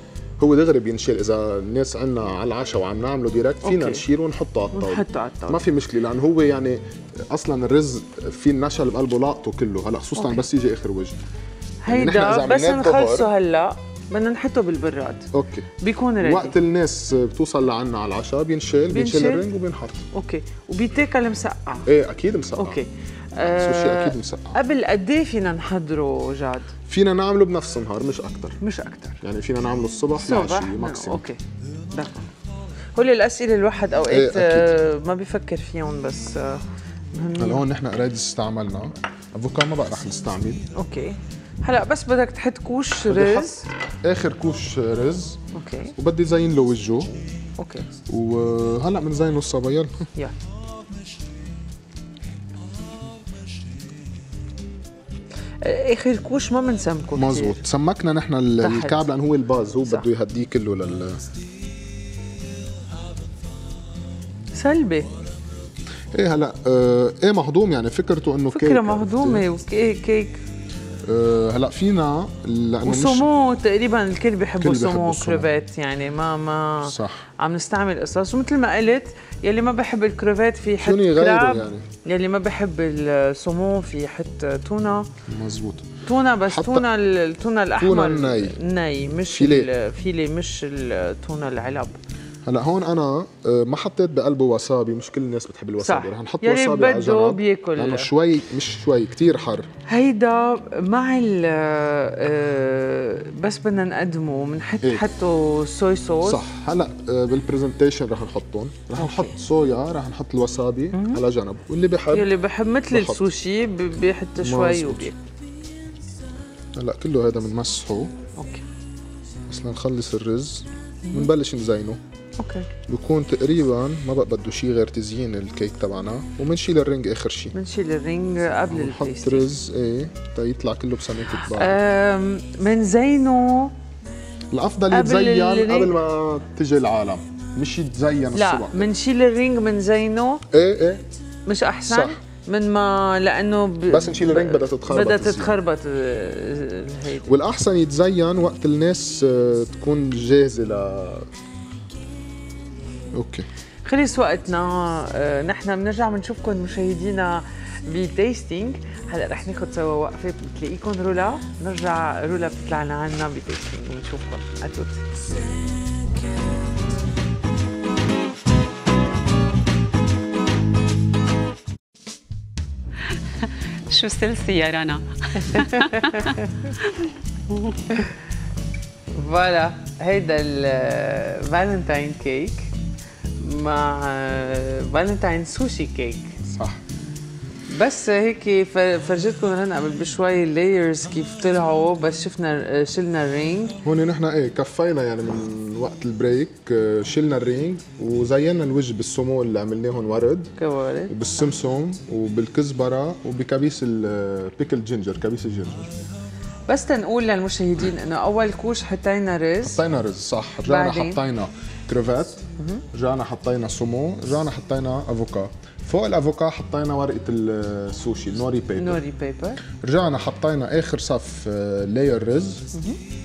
هو دغري بينشال إذا الناس عنا على العشاء وعم نعمله ديركت فينا. نشيله ونحطه على الطاولة ونحطه على الطاولة. ما في مشكلة لأنه هو يعني أصلا الرز في النشا اللي بقلبه لاقطه كله هلأ خصوصا أوكي. بس يجي آخر وجه يعني هيدا إذا بس نخلصه هلأ بدنا نحطه بالبراد. أوكي. بيكون ريدي وقت الناس بتوصل لعنا على العشاء بينشال بينشال. الرنج وبينحط أوكي. وبيتاكل مسقع إيه أكيد مسقع أوكي. آه أكيد مسقع قبل قد إيه فينا نحضره جاد؟ فينا نعمله بنفس النهار مش أكثر مش أكثر يعني فينا نعمله الصبح صبح؟ العشية ماكسيموم أوكي. دقيقة هول الأسئلة الواحد أوقات إيه،. آه ما بيفكر فيهم بس آه هلأ هون نحن قرايد استعملنا. أفوكا ما بقى رح نستعمل. أوكي. هلا بس بدك تحط كوش رز. آخر كوش رز. أوكي. وبدي زين له وجهه. أوكي. وهلا بنزينه الصبا يلا. يلا. آخر كوش ما بنسمكه. مزبوط. سمكنا نحن. الكعب لأنه هو الباز هو. بده يهديه كله لل سلبي. إيه هلا آه إيه مهضوم يعني فكرته إنه كيك فكرة عرفتي؟ مهضومة وكيك كيك. آه هلا فينا لأنه وسمو تقريبا الكل بيحبوا سمو. كريفات يعني ما ما صح عم نستعمل قصص ومثل ما قلت يلي ما بحب الكريفات في غيره كراب يعني. يلي ما بحب السمو في حت تونة مزبوط تونة بس تونة ال- التونه الأحمر تونة الني. الني مش فيليه. الفيلي مش التونة العلب هلا هون أنا آه، ما حطيت بقلبه وسابي مش كل الناس بتحب الوسابي. رح نحط يلي وسابي على جنب بياكل. لأنه شوي مش شوي كتير حر. هيدا مع ال آه، بس بدنا نقدمه بنحط إيه. حطه صويا صوص صح. هلا آه، بالبرزنتيشن رح نحطهم. رح نحط صويا رح نحط الوسابي على جنب. واللي بحب يلي بحب مثل بحط. السوشي بيحط شوي. وبياكل. هلا كله هذا بنمسحه. أوكي. بس لنخلص الرز. بنبلش نزينه أوكي. بكون تقريبا ما بقى بده شيء غير تزيين الكيك تبعنا وبنشيل الرنج آخر شيء بنشيل الرينج قبل التيستينج رز إيه تيطلع كله بسمكة بعض بنزينه الأفضل قبل يتزين الرنج. قبل ما تجي العالم مش يتزين لا الصبح. بنشيل الرينج بنزينه إيه إيه. مش أحسن صح. من ما لأنه ب... بس نشيل الرنج بدها تتخربط بدها. تتخربط هيدي والأحسن يتزين وقت الناس آه، تكون جاهزة ل أوكي. خلص وقتنا. آه، نحن بنرجع بنشوفكم مشاهدينا بتيستينج هلا رح ناخذ سوا وقفة بتلاقيكم رولا. نرجع رولا بتطلع لنا عنا بتيستينج ونشوفكم. أتوت. شو سلسي يا رنا فوالا هيدا الفالنتاين كيك. مع فالنتاين سوشي كيك صح. بس هيك فرجيتكم رنا قبل بشوي اللايرز كيف طلعوا بس شفنا شلنا الرينج هون نحن إيه كفينا يعني من وقت البريك آه، شلنا الرينج وزينا الوجه بالسمو اللي عملناهم ورد. كورت وبالسمسم وبالكزبرة وبكبيس البيكل جينجر كبيس الجينجر. بس تنقول للمشاهدين إنه أول كوش حطينا رز. حطينا رز صح. رجعنا؟ حطينا. كريفات رجعنا حطينا سومو رجعنا حطينا افوكا. فوق الافوكا حطينا ورقة السوشي النوري بيبر نوري بيبر رجعنا حطينا آخر صف لاير رز